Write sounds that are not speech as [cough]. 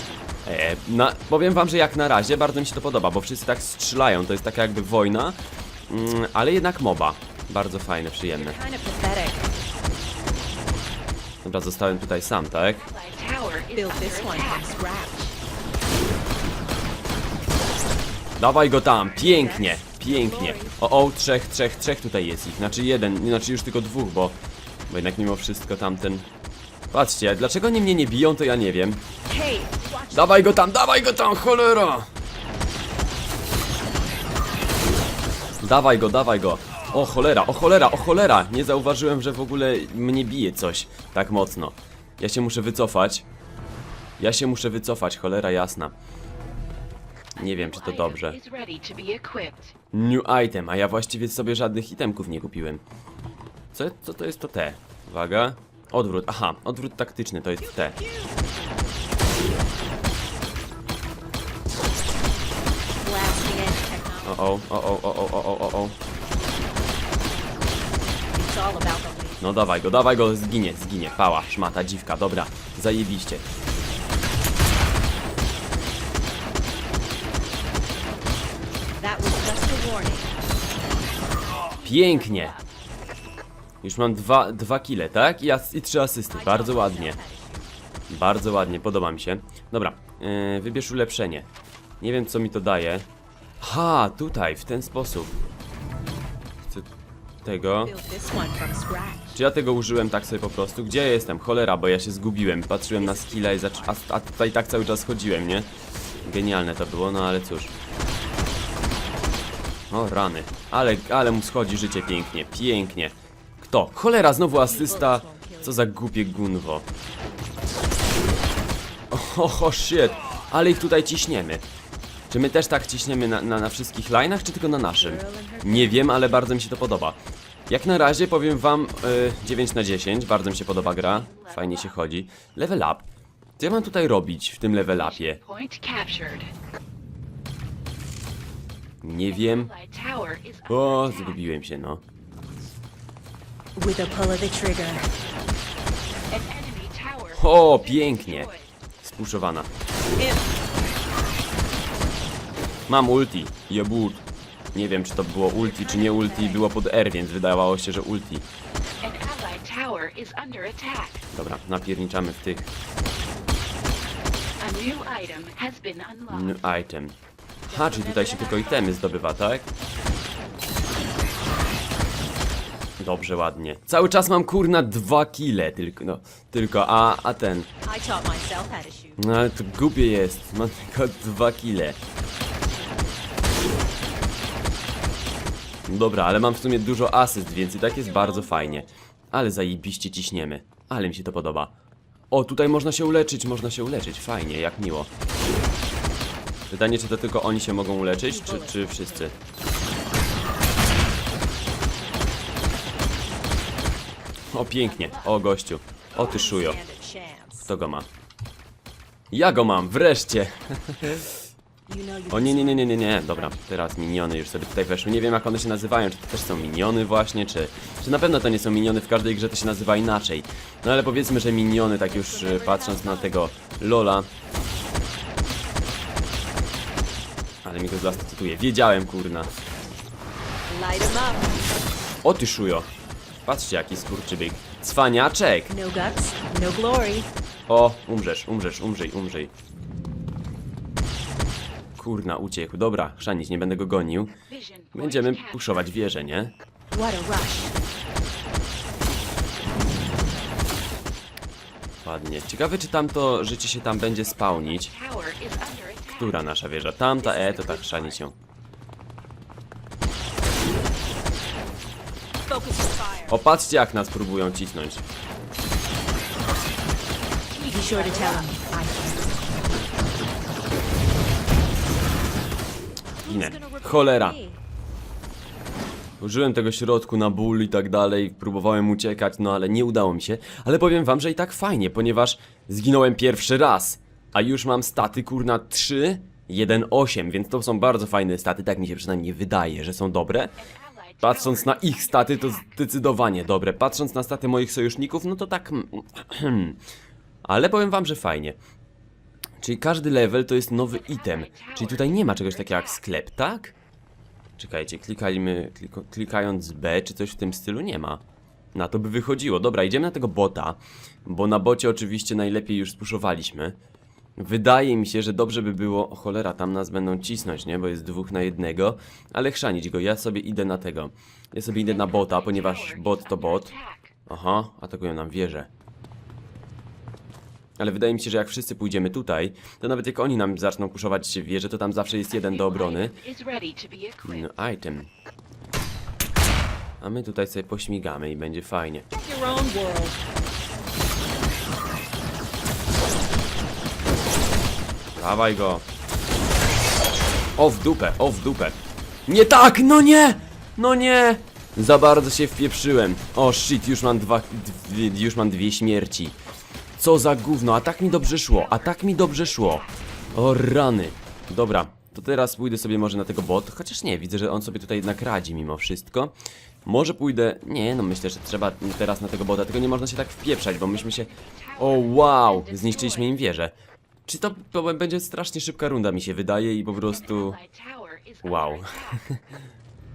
E, na, powiem wam, że jak na razie bardzo mi się to podoba, bo wszyscy tak strzelają, to jest taka jakby wojna, mm, ale jednak moba. Bardzo fajne, przyjemne. Dobra, zostałem tutaj sam, tak? My tower is Build this under one from attack. scratch. Dawaj go tam, pięknie, pięknie. O, o, trzech, trzech, trzech tutaj jest ich, znaczy jeden, znaczy już tylko dwóch, bo, bo jednak mimo wszystko tamten... Patrzcie, dlaczego oni mnie nie biją, to ja nie wiem. Dawaj go tam, dawaj go tam, cholera! Dawaj go, dawaj go. O cholera, o cholera, o cholera! Nie zauważyłem, że w ogóle mnie bije coś tak mocno. Ja się muszę wycofać. Ja się muszę wycofać, cholera jasna. Nie wiem, czy to dobrze. New item, a ja właściwie sobie żadnych itemków nie kupiłem. Co, co to jest to T? Uwaga. Odwrót, aha, odwrót taktyczny to jest T. O o, o o, o o, o o, o No dawaj go, dawaj go, zginie, zginie. Pała, szmata, dziwka, dobra, zajebiście. Pięknie. Już mam dwa, dwa kile, tak? I, as, I trzy asysty. Bardzo ładnie. Bardzo ładnie, podoba mi się. Dobra, yy, wybierz ulepszenie. Nie wiem, co mi to daje. Ha, tutaj, w ten sposób. Chcę tego. Czy ja tego użyłem tak sobie po prostu? Gdzie ja jestem? Cholera, bo ja się zgubiłem. Patrzyłem na skilla i zac... a, a tutaj tak cały czas chodziłem, nie? Genialne to było, no ale cóż. O, rany. Ale, ale mu schodzi życie pięknie, pięknie. Kto? Cholera, znowu asysta. Co za głupie gunwo. O, o shit. Ale ich tutaj ciśniemy. Czy my też tak ciśniemy na, na, na wszystkich line'ach, czy tylko na naszym? Nie wiem, ale bardzo mi się to podoba. Jak na razie powiem wam y, 9 na 10, bardzo mi się podoba gra, fajnie się chodzi. Level up. Co ja mam tutaj robić w tym level upie? Nie wiem. O, zgubiłem się, no. O, pięknie. Spuszowana. Mam ulti. Jebut. Nie wiem, czy to było ulti, czy nie ulti. Było pod R, więc wydawało się, że ulti. Dobra, napierniczamy w tych new item has been unlocked. n- item. Ha, czyli tutaj się tylko itemy zdobywa, tak? Dobrze, ładnie. Cały czas mam kurna dwa kile tylko, no. Tylko, a, a ten. No ale to głupie jest. Mam tylko dwa kile. Dobra, ale mam w sumie dużo asyst, więc i tak jest bardzo fajnie. Ale zajebiście ciśniemy. Ale mi się to podoba. O, tutaj można się uleczyć, można się uleczyć. Fajnie, jak miło. Pytanie, czy to tylko oni się mogą uleczyć, czy, czy wszyscy? O, pięknie. O, gościu. O, ty szujo. Kto go ma? Ja go mam, wreszcie! O nie, nie, nie, nie, nie, nie, dobra, teraz miniony już sobie tutaj weszły. Nie wiem jak one się nazywają, czy to też są miniony właśnie, czy... Czy na pewno to nie są miniony, w każdej grze to się nazywa inaczej. No ale powiedzmy, że miniony, tak już y, patrząc na tego Lola. Ale mi to zastytuje, wiedziałem kurna. O ty szujo! Patrzcie jaki skurczybyk. Cwaniaczek! No guts, no glory. O, umrzesz, umrzesz, umrzyj, umrzyj. Kurna, uciekł. Dobra, szanić, nie będę go gonił. Będziemy puszować wieżę, nie? Ładnie. Ciekawe, czy tamto życie się tam będzie spawnić. Która nasza wieża? Tamta, e, to tak szanić ją. Focus your fire. O, patrzcie jak nas próbują cisnąć. Ginę. Cholera. Użyłem tego środku na ból i tak dalej, próbowałem uciekać, no ale nie udało mi się. Ale powiem wam, że i tak fajnie, ponieważ zginąłem pierwszy raz, a już mam staty kurna 3, 1, 8, więc to są bardzo fajne staty, tak mi się przynajmniej wydaje, że są dobre. Patrząc na ich staty, to zdecydowanie dobre. Patrząc na staty moich sojuszników, no to tak. mm, [clears throat] Ale powiem wam, że fajnie. Czyli każdy level to jest nowy item. Czyli tutaj nie ma czegoś takiego jak sklep, tak? Czekajcie, klikajmy, kliko, klikając B, czy coś w tym stylu nie ma. Na to by wychodziło. Dobra, idziemy na tego bota, bo na bocie oczywiście najlepiej już spuszowaliśmy. Wydaje mi się, że dobrze by było... O cholera, tam nas będą cisnąć, nie? Bo jest dwóch na jednego. Ale chrzanić go, ja sobie idę na tego. Ja sobie idę na bota, ponieważ bot to bot. Aha, atakują nam wieżę. Ale wydaje mi się, że jak wszyscy pójdziemy tutaj, to nawet jak oni nam zaczną puszować wieżę, to tam zawsze jest jeden do obrony. No, item. A my tutaj sobie pośmigamy i będzie fajnie. Dawaj go. O w dupę, o w dupę. Nie tak, no nie! No nie! Za bardzo się wpieprzyłem. O shit, już mam dwa, dwie, już mam dwie śmierci. Co za gówno, a tak mi dobrze szło, a tak mi dobrze szło. O rany. Dobra, to teraz pójdę sobie może na tego bot, chociaż nie, widzę, że on sobie tutaj jednak radzi mimo wszystko. Może pójdę, nie no myślę, że trzeba teraz na tego bota, tylko nie można się tak wpieprzać, bo myśmy się... O wow, zniszczyliśmy im wieżę. Czy to, to będzie strasznie szybka runda mi się wydaje i po prostu... Wow.